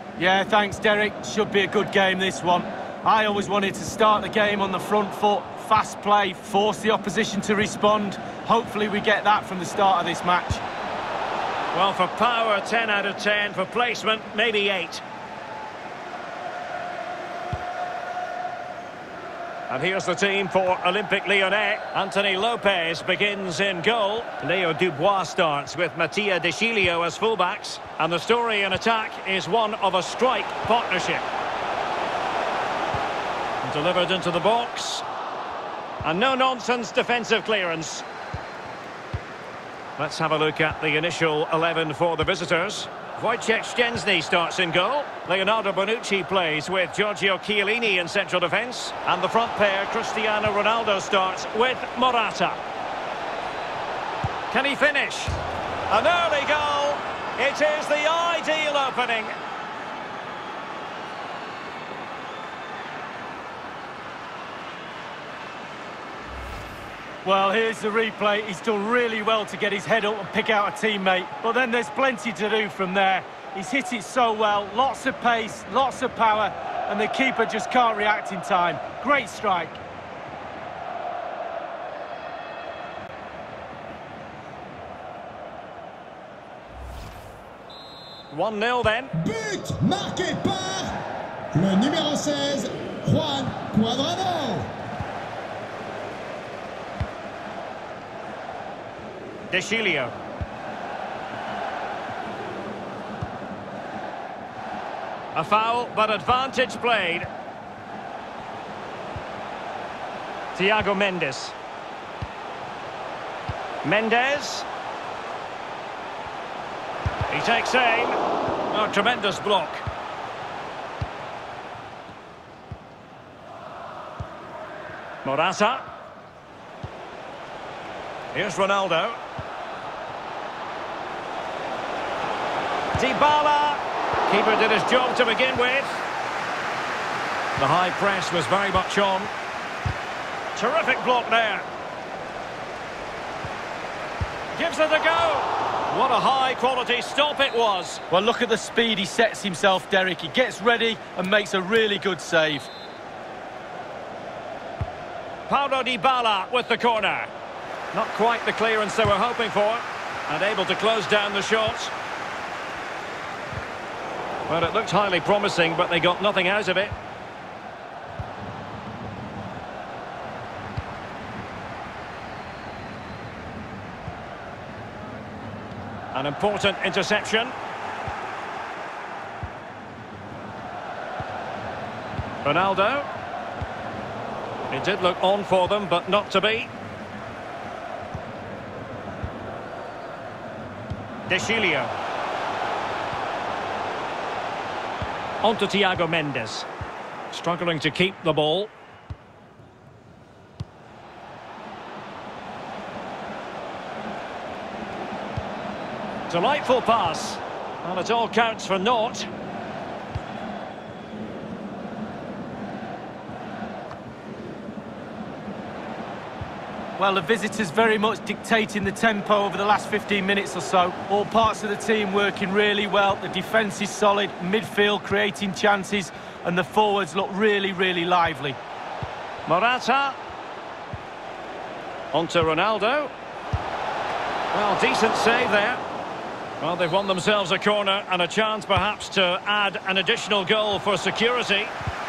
Yeah, thanks, Derek. Should be a good game, this one. I always wanted to start the game on the front foot, fast play, force the opposition to respond. Hopefully we get that from the start of this match. Well, for power, 10 out of 10. For placement, maybe 8. And here's the team for Olympique Lyonnais. Anthony Lopes begins in goal. Leo Dubois starts with Mattia De Sciglio as fullbacks. And the story in attack is one of a strike partnership. Delivered into the box. And no-nonsense defensive clearance. Let's have a look at the initial 11 for the visitors. Wojciech Szczęsny starts in goal. Leonardo Bonucci plays with Giorgio Chiellini in central defence. And the front pair, Cristiano Ronaldo, starts with Morata. Can he finish? An early goal. It is the ideal opening. Well, here's the replay. He's done really well to get his head up and pick out a teammate. But then there's plenty to do from there. He's hit it so well. Lots of pace, lots of power. And the keeper just can't react in time. Great strike. One 0 then. But marqué par le numéro 16, Juan Cuadrado. De Sciglio. A foul, but advantage played. Thiago Mendes. Mendes. He takes aim. Oh, tremendous block. Morata. Here's Ronaldo. Dybala. Keeper did his job to begin with. The high press was very much on. Terrific block there. Gives it a go. What a high-quality stop it was. Well, look at the speed he sets himself, Derek. He gets ready and makes a really good save. Paulo Dybala with the corner. Not quite the clearance they were hoping for. And able to close down the shot. Well, it looked highly promising, but they got nothing out of it. An important interception. Ronaldo. It did look on for them, but not to be. De Sciglio. On Thiago Mendes. Struggling to keep the ball. Delightful pass. And it all counts for naught. Well, the visitors very much dictating the tempo over the last 15 minutes or so. All parts of the team working really well. The defence is solid, midfield creating chances, and the forwards look really, really lively. Morata. On to Ronaldo. Well, decent save there. Well, they've won themselves a corner and a chance perhaps to add an additional goal for security.